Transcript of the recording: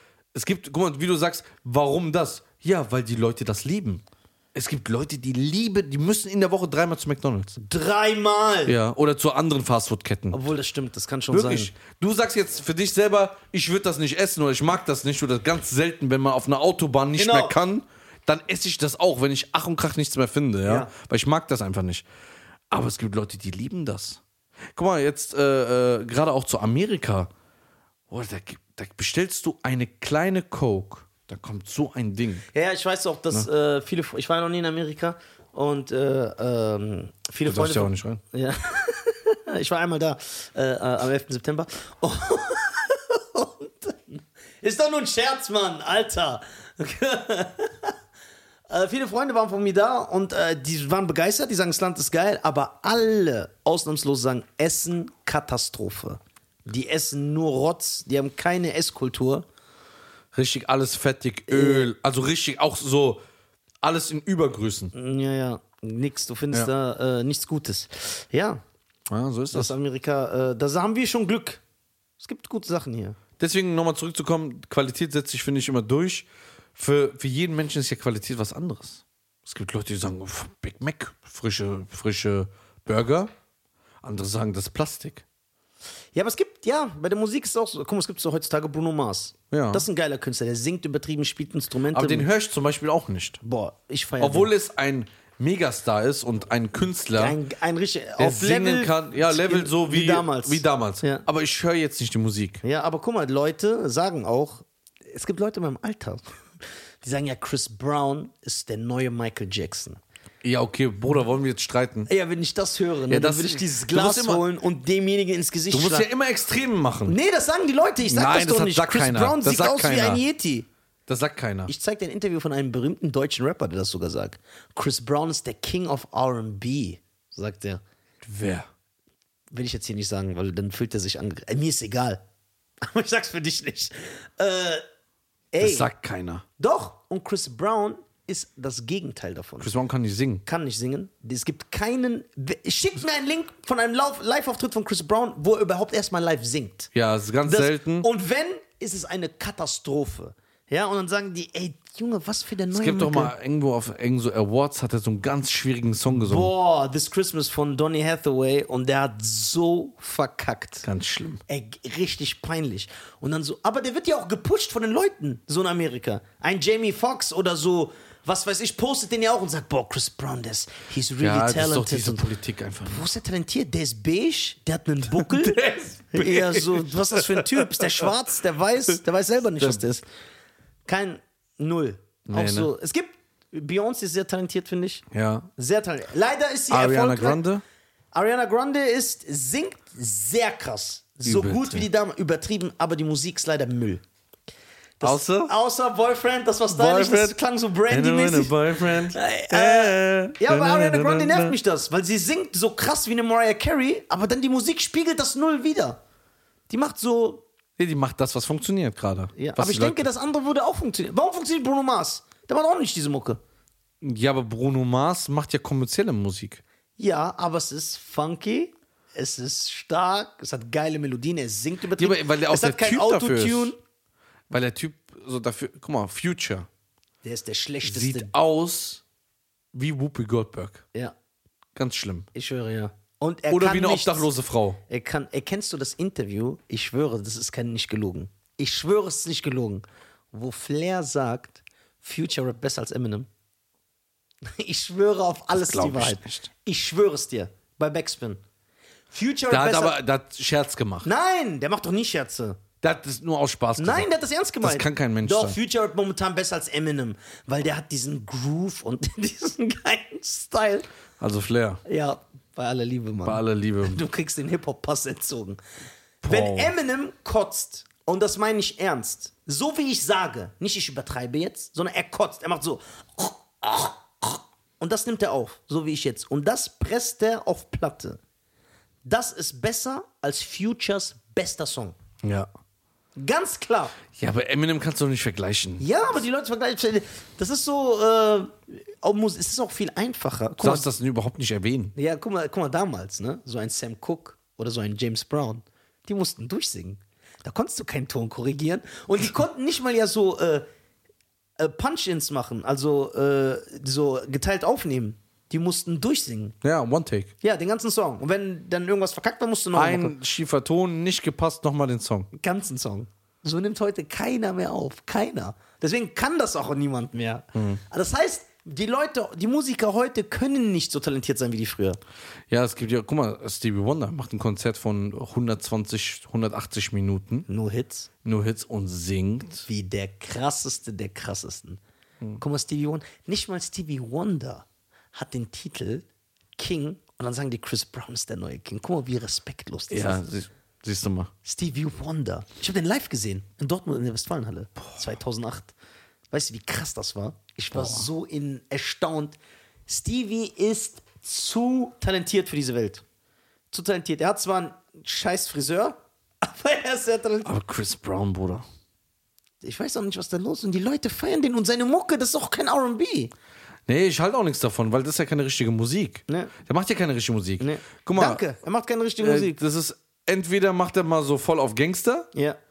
es gibt, guck mal, wie du sagst, warum das? Ja, weil die Leute das lieben. Es gibt Leute, die lieben, die müssen in der Woche dreimal zu McDonalds. Dreimal! Ja, oder zu anderen Fastfood-Ketten. Obwohl, das stimmt, das kann schon Wirklich. sein. Du sagst jetzt für dich selber, ich würde das nicht essen oder ich mag das nicht oder ganz selten, wenn man auf einer Autobahn nicht Genau. mehr kann, dann esse ich das auch, wenn ich Ach und Krach nichts mehr finde, ja? Ja. Weil ich mag das einfach nicht. Aber es gibt Leute, die lieben das. Guck mal, jetzt äh, äh, gerade auch zu Amerika. Oh, da, gibt- da bestellst du eine kleine Coke, da kommt so ein Ding. Ja, ja, ich weiß auch, dass äh, viele, ich war noch nie in Amerika und äh, ähm, viele Du Freunde. darfst ja auch von- nicht rein. Ja. Ich war einmal da, äh, äh, am 11. September. Und ist doch nur ein Scherz, Mann, Alter. äh, viele Freunde waren von mir da und äh, die waren begeistert, die sagen, das Land ist geil, aber alle ausnahmslos sagen, Essen Katastrophe. Die essen nur Rotz, die haben keine Esskultur. Richtig alles fettig, Öl, also richtig auch so alles in Übergrüßen. Ja, ja, nix, du findest da äh, nichts Gutes. Ja, Ja, so ist das Amerika, äh, da haben wir schon Glück. Es gibt gute Sachen hier. Deswegen nochmal zurückzukommen, Qualität setzt sich, finde ich, immer durch. Für, für jeden Menschen ist ja Qualität was anderes. Es gibt Leute, die sagen, "Pff, Big Mac, frische, frische Burger. Andere sagen, das ist Plastik. Ja, aber es gibt, ja, bei der Musik ist es auch so. Guck mal, es gibt so heutzutage Bruno Mars. Ja. Das ist ein geiler Künstler, der singt übertrieben, spielt Instrumente. Aber den höre ich zum Beispiel auch nicht. Boah, ich feiere Obwohl es ein Megastar ist und ein Künstler, Ein, ein richtig, der auf singen Level, kann. Ja, Level so wie, damals. Wie damals. Ja. Aber ich höre jetzt nicht die Musik. ja, aber guck mal, Leute sagen auch, es gibt Leute in meinem Alter, die sagen ja, Chris Brown ist der neue Michael Jackson. Ja, okay, Bruder, wollen wir jetzt streiten? Ja, wenn ich das höre, ne, Ja, das- dann will ich dieses du musst Glas immer- holen und demjenigen ins Gesicht Du musst schlagen. ja immer Extreme machen. nee, das sagen die Leute, ich sag Nein, das das doch hat- nicht. sagt Chris keiner. Brown Das sieht sagt aus wie keiner. ein Yeti. Das sagt keiner. Ich zeig dir ein Interview von einem berühmten deutschen Rapper, der das sogar sagt. Chris Brown ist der King of RB, sagt er. Wer? Will ich jetzt hier nicht sagen, weil dann fühlt er sich angegriffen. Äh, Mir ist egal. Aber ich sag's für dich nicht. Äh, ey, Das sagt keiner. doch. Und Chris Brown ist das Gegenteil davon. Chris Brown kann nicht singen. Kann nicht singen. Es gibt keinen. Schickt mir einen Link von einem Lauf- Live-Auftritt von Chris Brown, wo er überhaupt erstmal live singt. Ja, das ist ganz Das- selten. Und wenn, ist es eine Katastrophe. Ja, und dann sagen die, ey, Junge, was für der neue Es gibt doch Michael- mal irgendwo auf irgend so Awards hat er so einen ganz schwierigen Song gesungen. Boah, This Christmas von Donny Hathaway und der hat so verkackt. Ganz schlimm. Ey, richtig peinlich. Und dann so, aber der wird ja auch gepusht von den Leuten, so in Amerika. Ein Jamie Foxx oder so, was weiß ich, postet den ja auch und sagt, boah, Chris Brown, der ist, he's really Ja, das ist doch talented. diese Und, Politik einfach. wo ist der talentiert? Der ist beige, der hat einen Buckel. der ist beige. Ja, so, was ist das für ein Typ? Ist der schwarz, der weiß, der weiß selber nicht, was der ist. Kein Null. auch ne? so, es gibt, Beyoncé ist sehr talentiert, finde ich. Ja. Sehr talentiert. Leider ist sie Ariana erfolgreich. Grande? Ariana Grande ist, singt sehr krass. So Übertrieben. gut wie die Dame, übertrieben, aber die Musik ist leider Müll. Das- Außer? Außer Boyfriend, das war stylisch, das Boyfriend. klang so Anyway, brandy-mäßig. boyfriend. Äh, ja, aber Ariana Grande nervt mich das, weil sie singt so krass wie eine Mariah Carey, aber dann die Musik spiegelt das null wieder. Die macht so. Nee, die macht das, was funktioniert gerade. Ja, Was aber ich die Leute- denke, das andere würde auch funktionieren. Warum funktioniert Bruno Mars? Der macht auch nicht diese Mucke. Ja, aber Bruno Mars macht ja kommerzielle Musik. Ja, aber es ist funky. es ist stark, es hat geile Melodien, es singt übertrieben. Ja, aber weil der auch es hat der kein Typ dafür ist. Autotune. Weil der Typ so dafür, guck mal, Future Der ist der schlechteste. sieht aus wie Whoopi Goldberg. ja, Ganz schlimm. ich höre ja. Und er Oder kann wie eine nichts. obdachlose Frau. Er kann, erkennst du das Interview? Ich schwöre, das ist kein nicht gelogen. Ich schwöre, es ist nicht gelogen. Wo Flair sagt, Future Rap besser als Eminem. Ich schwöre auf alles glaub die ich Wahrheit. nicht. Ich schwöre es dir. Bei Backspin. Future Da Rap hat besser. aber, da hat Scherz gemacht. Nein, der macht doch nie Scherze. Da hat es nur aus Spaß Nein, gesagt. der hat das ernst gemeint. Das kann kein Mensch Doch, sein. Future Rap momentan besser als Eminem, weil der hat diesen Groove und diesen geilen Style. Also Flair, Ja, bei aller Liebe, Mann. bei aller Liebe. Du kriegst den Hip-Hop-Pass entzogen. Wenn Eminem kotzt, und das meine ich ernst, so wie ich sage, nicht ich übertreibe jetzt, sondern er kotzt, er macht so. Und das nimmt er auf, so wie ich jetzt. Und das presst er auf Platte. Das ist besser als Futures bester Song. Ja. Ganz klar. Ja, aber Eminem kannst du nicht vergleichen. Ja, aber die Leute vergleichen. Das ist so. Äh, auch muss- es ist auch viel einfacher. Guck Du mal, darfst das überhaupt nicht erwähnen. Ja, guck mal, guck mal damals, ne? So ein Sam Cooke oder so ein James Brown, die mussten durchsingen. Da konntest du keinen Ton korrigieren und die konnten nicht mal ja so äh, äh, Punch-ins machen, also äh, so geteilt aufnehmen. Die mussten durchsingen. Ja, One Take. Ja, den ganzen Song. Und wenn dann irgendwas verkackt war, musst du noch Ein schiefer Ton, nicht gepasst, nochmal den Song. den ganzen Song. So nimmt heute keiner mehr auf. Keiner. Deswegen kann das auch niemand mehr. Aber Das heißt, die Leute, die Musiker heute können nicht so talentiert sein wie die früher. Ja, es gibt ja, guck mal, Stevie Wonder macht ein Konzert von 120, 180 Minuten, Nur Hits. nur Hits und singt. wie der krasseste der krassesten. Guck mal, Stevie Wonder. Nicht mal Stevie Wonder hat den Titel King und dann sagen die, Chris Brown ist der neue King. Guck mal, wie respektlos das Ja, ist. sie, siehst du mal. Stevie Wonder. Ich habe den live gesehen in Dortmund in der Westfalenhalle 2008. Weißt du, wie krass das war? Ich war so in erstaunt. Stevie ist zu talentiert für diese Welt. Zu talentiert. Er hat zwar einen scheiß Friseur, aber er ist sehr talentiert. Aber Chris Brown, Bruder. Ich weiß auch nicht, was da los ist. Und die Leute feiern den und seine Mucke, das ist auch kein RB. Nee, ich halte auch nichts davon, weil das ist ja keine richtige Musik. Nee. Der macht ja keine richtige Musik. Guck mal, Danke, er macht keine richtige Äh, Musik. das ist entweder macht er mal so voll auf Gangster Ja.